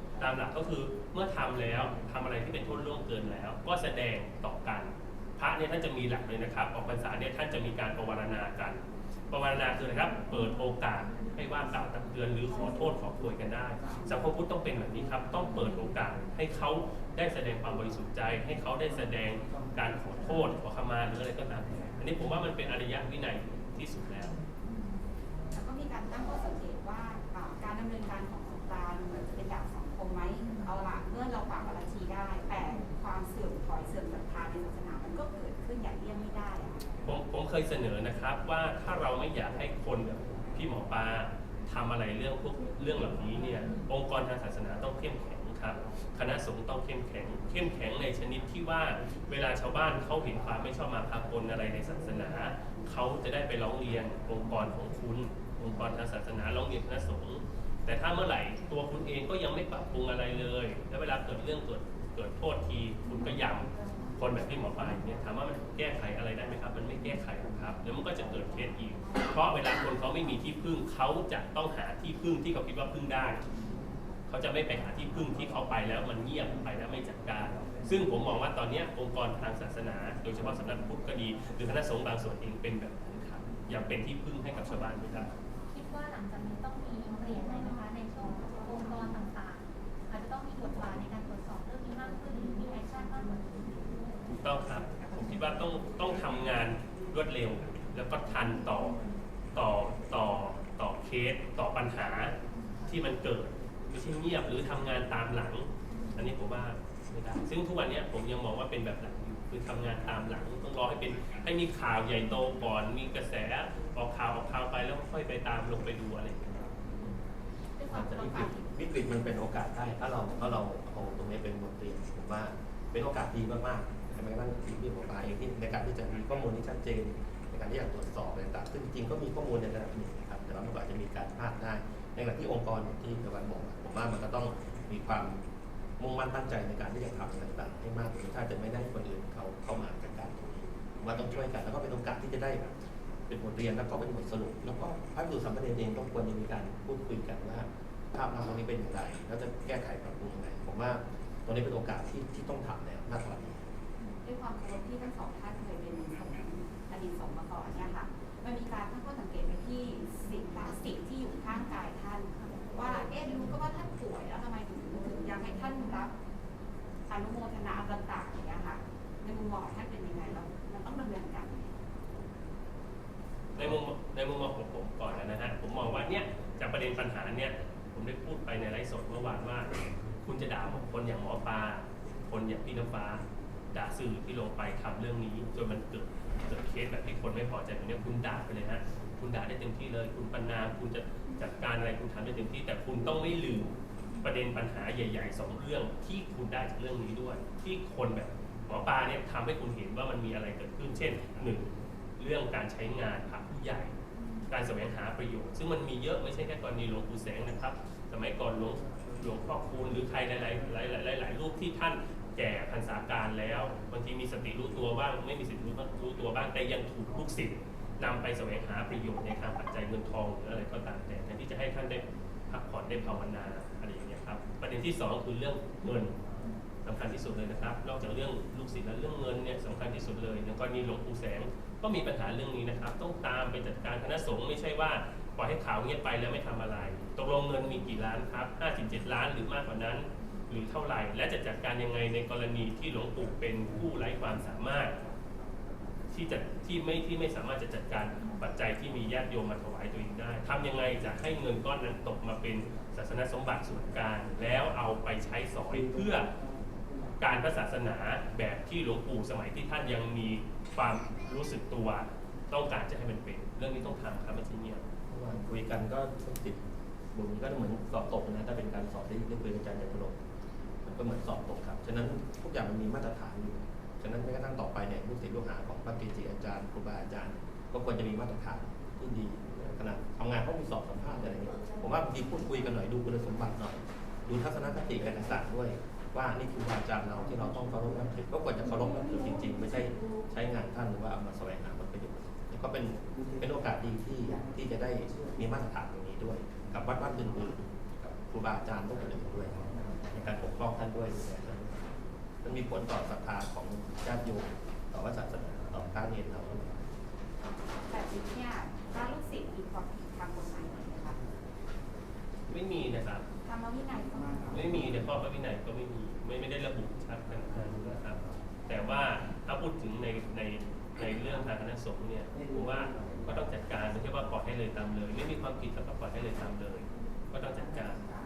ตามหลักก็คือเมื่อทำแล้วทำอะไรที่เป็นโทษล่วงเกินแล้ว ก็แสดงต่อกัน พระเนี่ยท่านจะมีหลักเลยนะครับ ออกพรรษาเนี่ยท่านจะมีการประวรณากัน ประวารณาคืออะไรครับ เปิดโอกาสให้ว่ากล่าวตักเตือนหรือขอโทษขอโพยกันได้ สังคมพุทธต้องเป็นแบบนี้ครับ ต้องเปิดโอกาสให้เขาได้แสดงความบริสุทธิ์ใจ ให้เขาได้แสดงการขอโทษขอขมาหรืออะไรก็ตามอันนี้ผมว่ามันเป็นอริยวินัยที่สุดแล้วแล้วก็มีการตั้งข้อสังเกตว่าการดำเนินการของสงกาเหมือนจะเป็นดาบสังคมไหมเอาละ ยเสนอนะครับว่าถ้าเราไม่อยากให้คนแบบพี่หมอปลาทำอะไรเรื่องพวกเรื่องเหล่านี้เนี่ยองค์กรทางศาสนาต้องเข้มแข็งครับคณะสงฆ์ต้องเข้มแข็ง เข้มแข็งในชนิดที่ว่าเวลาชาวบ้านเขาเห็นความไม่ชอบมาพากลอะไรในศาสนาเขาจะได้ไปร้องเรียนองค์กรของคุณองค์กรทางศาสนาร้องเรียนคณะสงฆ์แต่ถ้าเมื่อไหร่ตัวคุณเองก็ยังไม่ปรับปรุงอะไรเลย แล้วเวลาเกิดเรื่องเกิดเกิดโทษทีคุณก็ยำ คนแบบที่หมอปลายเนี่ยถามว่ามันแก้ไขอะไรได้ไหมครับ มันไม่แก้ไขครับแล้วมันก็จะเกิดเคสอีก เพราะเวลาคนเขาไม่มีที่พึ่งเขาจะต้องหาที่พึ่งที่เขาคิดว่าพึ่งได้ เขาจะไม่ไปหาที่พึ่งที่เขาไปแล้วมันเงียบไปแล้วไม่จัดการ ซึ่งผมมองว่าตอนนี้องค์กรทางศาสนา โดยเฉพาะสำนักพุทธก็ดี หรือคณะสงฆ์บางส่วนเองเป็นแบบนั้นครับยังเป็นที่พึ่งให้กับชาวบ้านไม่ได้คิดว่าหลังจากนี้ ครับผมคิดว่าต้องต้องทำงานรวดเร็ว แล้วก็ทันต่อต่อต่อต่อเคสต่อปัญหาที่มันเกิดไม่ใช่เงียบหรือทำงานตามหลัง อันนี้ผมว่าไม่ได้ซึ่งทุกวันนี้ผมยังมองว่าเป็นแบบหลังอยู่คือทำงานตามหลังต้องรอให้เป็นให้มีข่าวใหญ่โตก่อนมีกระแสออกข่าวออกข่าวไปแล้วค่อยไปตามลงไปดูอะไรอย่างเงี้ยด้วยความแต่เราวิกฤตวิกฤตมันเป็นโอกาสได้ถ้าเราถ้าเราเอาตรงนี้เป็นบทเรียนผมว่า เป็นโอกาสดีมากๆแม้กระทั่งทีมที่ผมมาเองที่ในการที่จะมีข้อมูลที่ชัดเจน ในการที่จะตรวจสอบอะไรต่างซึ่งจริงๆก็มีข้อมูลในระดับหนึ่งนะครับแต่ว่ามันก็อาจจะมีการพลาดได้ ในขณะที่องค์กรอย่างที่ตะวันบอกผมว่ามันก็ต้องมีความมุ่งมั่นตั้งใจในการที่จะทำอะไรต่างๆ ให้มากกว่าถ้าจะไม่ได้คนอื่นเขาเข้ามาจัดการตรงนี้ผมว่าต้องช่วยกันแล้วก็เป็นโอกาสที่จะได้เป็นบทเรียนแล้วก็เป็นบทสรุป แล้วก็พระภิกษุสามเณรเองก็ควรจะมีการพูดคุยกันว่าภาพลักษณ์ตรงนี้เป็นอย่างไร แล้วจะแก้ไขปรับปรุงยังไงผมว่า ตรงนี้เป็นโอกาสที่ที่ต้องทำแล้วมากกว่านี้ ด้วยความเคารพที่ทั้งสองท่านเคยเป็นสงฆ์อดีตสงฆ์มาก่อนเนี่ยค่ะ มันมีการตั้งข้อสังเกตไปที่สิ่งพลาสติกที่อยู่ข้างกายท่าน ว่าเอ๊ะรู้ก็ว่าท่านป่วยแล้วทำไมถึงถึงยังให้ท่านรับอนุโมทนาต่างๆอย่างเงี้ยค่ะ ในมุมมองของท่านเป็นยังไงเรามันต้องดำเนินการยังไง ในมุมในมุมมองของผมก่อนนะฮะผมมองว่าเนี่ยจากประเด็นปัญหาเนี่ยผมได้พูดไปในไลฟ์สดเมื่อวานว่า คุณจะด่าคนอย่างหมอปลาคนอย่างพี่น้ำฟ้า ด่าสื่อที่ลงไปทำเรื่องนี้จนมันเกิดเกิดเคสแบบที่คนไม่พอใจแบบนี้คุณด่าไปเลยฮะคุณด่าได้เต็มที่เลย คุณประนาคุณจะจัดการอะไรคุณทำได้เต็มที่ แต่คุณต้องไม่ลืมประเด็นปัญหาใหญ่ๆสองเรื่องที่คุณได้จากเรื่องนี้ด้วย ที่คนแบบหมอปลาเนี่ยทำให้คุณเห็นว่ามันมีอะไรเกิดขึ้น เช่นหนึ่งเรื่องการใช้งานพระผู้ใหญ่ การแสวงหาประโยชน์ ซึ่งมันมีเยอะไม่ใช่แค่กรณีหลวงปู่แสงนะครับ สมัยก่อนหลวง หลวงพ่อคูณหรือใครหลายๆหลายๆหลายๆรูปที่ท่านแก่พรรษาการแล้วบางทีมีสติรู้ตัวบ้าง ไม่มีสติรู้รู้ตัวบ้างแต่ยังถูกลูกศิษย์นำไปแสวงหาประโยชน์ในทางปัจจัยเงินทองหรืออะไรก็ตามแต่แทนที่จะให้ท่านได้พักผ่อนได้ภาวนาอะไรอย่างเงี้ยครับประเด็นที่สองคือเรื่องเงินสำคัญที่สุดเลยนะครับ นอกจากเรื่องลูกศิษย์แล้วเรื่องเงินเนี่ยสำคัญที่สุดเลยอย่างกรณีหลวงปู่แสงก็มีปัญหาเรื่องนี้นะครับ ต้องตามไปจัดการคณะสงฆ์ไม่ใช่ว่า ปล่อยให้ข่าวเงียบไปแล้วไม่ทำอะไร ตกลงเงินมีกี่ล้านครับ 57 ล้านหรือมากกว่านั้น หรือเท่าไหร่ และจะจัดการยังไงในกรณีที่หลวงปู่เป็นผู้ไร้ความสามารถ ที่จะที่ไม่ที่ไม่สามารถจะจัดการปัจจัยที่มีญาติโยมมาถวายตัวเองได้ทำยังไงจะให้เงินก้อนนั้นตกมาเป็นศาสนสมบัติส่วนกลางแล้วเอาไปใช้สอยเพื่อการพระศาสนาแบบที่หลวงปู่สมัยที่ท่านยังมีความรู้สึกตัว ต้องการจะให้มันเป็น เรื่องนี้ต้องทำครับไม่ใช่เงียบ วานคุยกันก็ติดบุญก็เหมือนสอบตกนะถ้าเป็นการสอบได้ได้คุยกับอาจารย์ยันพลมมันก็เหมือนสอบตกครับฉะนั้นทุกอย่างมันมีมาตรฐานอยู่ฉะนั้นแม้กระทั่งต่อไปเนี่ยลูกศิษย์ลูกหาของพระเกจิอาจารย์ครูบาอาจารย์ ก็ควรจะมีมาตรฐานที่ดีขนาดทำงานเขามีสอบสัมภาษณ์อะไรอย่างเงี้ยผมว่าบางทีพูดคุยกันหน่อยดูคุณสมบัติหน่อย ดูทัศนคติกันต่างๆด้วยว่านี่คืออาจารย์เราที่เราต้องเคารพนับถือก็ควรจะเคารพนับถือจริงๆ ไม่ใช่ใช้งานท่านหรือว่าเอามาแสวงหาผลประโยชน์ ก็เป็นเป็นโอกาสดีที่ที่จะได้มีมาตรฐานตรงนี้ด้วย กับวัดวัดอื่นๆกับครูบาอาจารย์ต้องอื่นๆด้วยในการปกป้องท่านด้วยดูแลท่านมันมีผลต่อศรัทธาของญาติโยมต่อวัดศาสนาต่อพระเนรเราด้วยแต่ทีนี้เนี่ยถ้าลูกศิษย์มีความผิดทางกฎหมายไหมคะไม่มีนะครับธรรมวินัยก็ไม่มีไม่มีในข้อพระวินัยก็ไม่มีไม่ไม่ได้ระบุชัดขนาดนั้นนะครับแต่ว่าถ้าพูดถึงในใน ในเรื่องทางคณะสงฆ์เนี่ยผมว่าก็ต้องจัดการไม่ใช่ว่าปล่อยให้เลยตามเลย ไม่มีความผิดแล้วก็ปล่อยให้เลยตามเลย ก็ต้องจัดการ